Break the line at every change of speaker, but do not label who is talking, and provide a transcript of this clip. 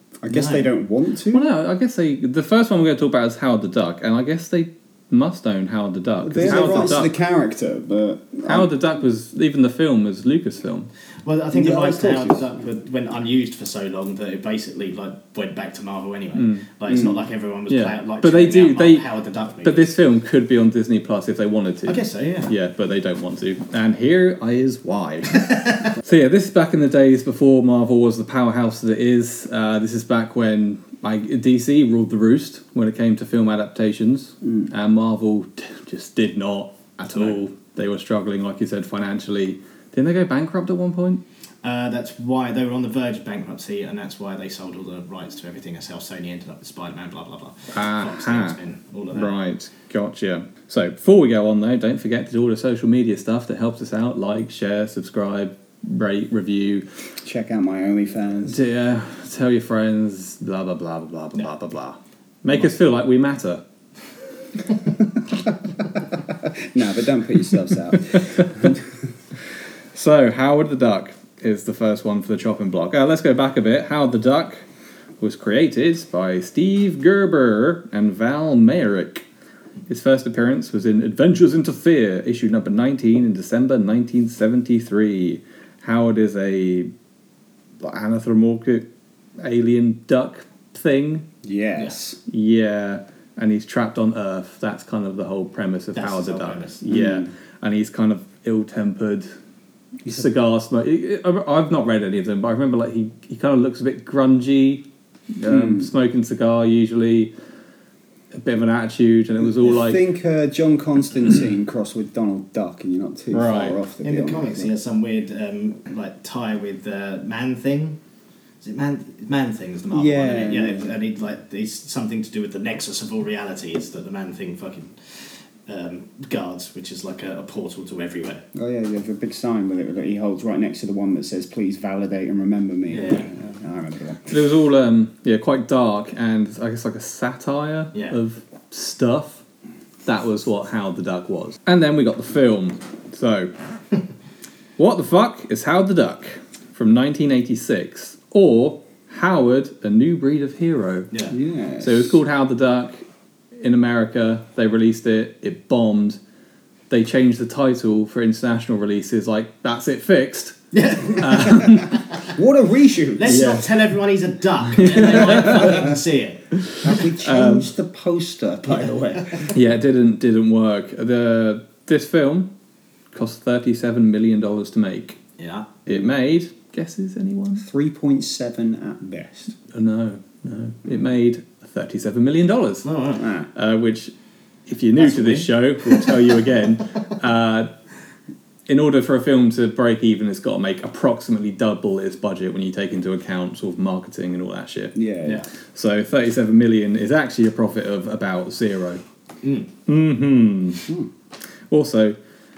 I guess
No.
they don't want to.
Well, no, I guess they. The first one we're going to talk about is Howard the Duck, and I guess they must own Howard the Duck. 'cause
they have the
Howard
rights to
Duck,
the character, but
Howard the Duck was even the film was Lucasfilm.
Well, I think
Yeah,
the rights to
of
Howard
course.
Duck were- went unused for so long that it basically like went back to Marvel anyway. Like it's not like everyone was
Mm. Yeah.
play- like
But they
churning
do-
out
they-
Howard the Duck.
But this film could be on Disney Plus if they wanted to.
I guess so. Yeah.
Yeah, but they don't want to. And here is why. so yeah, this is back in the days before Marvel was the powerhouse that it is. Uh, this is back when like DC ruled the roost when it came to film adaptations, and Marvel just did not at all. They were struggling, like you said, financially. Didn't they go bankrupt at one point?
Uh, that's why they were on the verge of bankruptcy, and that's why they sold all the rights to everything. That's how Sony ended up with Spider-Man. Blah blah blah. Fox,
Aha.
X-Men, all of that.
Ah, Right, gotcha. So before we go on though, don't forget to do all the social media stuff that helps us out: like, share, subscribe, rate, review.
check out my OnlyFans.
Yeah, uh, tell your friends, blah blah blah blah blah blah
No.
blah blah. Make us feel like we matter.
No, but don't put yourselves out.
So Howard the Duck is the first one for the chopping block. Uh, let's go back a bit. Howard the Duck was created by Steve Gerber and Val Merrick. His first appearance was in Adventures into Fear, issue number 19 in December 1973. Howard is a anthropomorphic alien duck thing
Yes.
Yeah, and he's trapped on Earth. That's kind of the whole premise of
That's
Howard
his
the
whole
Duck.
premise.
Yeah, and he's kind of ill-tempered, cigar smoke. I've not read any of them, but I remember like he he kind of looks a bit grungy, um, smoking cigar usually, a bit of an attitude, and it was all like
think uh, John Constantine crossed with Donald Duck, and you're not too
Right.
far off. To
In
be
the
honest.
comics, he has some weird um, like tie with uh, man thing. Is it man? Man thing is the Marvel
Yeah.
one. isn't it? yeah. And it, like it's something to do with the nexus of all reality. Is that the man thing fucking um, guards, which is like a, a portal to everywhere.
Oh yeah, there's a big sign with it that he holds right next to the one that says "Please validate and remember me."
Yeah.
Uh, I remember that.
it was all um yeah quite dark and I guess like a satire
Yeah.
of stuff. That was what Howard the Duck was, and then we got the film. So, what the fuck is Howard the Duck from 1986 or Howard, a new breed of hero?
Yeah.
Yeah.
So it was called Howard the Duck in America. They released it. It bombed. they changed the title for international releases, like that's it fixed.
What a reshoot!
Let's
Yeah.
not tell everyone he's a duck. and then they won't fucking see it.
Have we changed the poster, by the way?
Um, Yeah, it didn't didn't work. The this film cost thirty seven million dollars to make.
Yeah.
It made guesses anyone?
3.7 at best.
Uh, No, no. It made thirty-seven million dollars,
Oh, right.
Ah.
uh, which, if you're new
That's
to this show, we'll tell you again. Uh, in order for a film to break even, it's got to make approximately double its budget when you take into account sort of marketing and all that shit.
Yeah.
Yeah.
So thirty-seven million is actually a profit of about zero. Hmm. Also,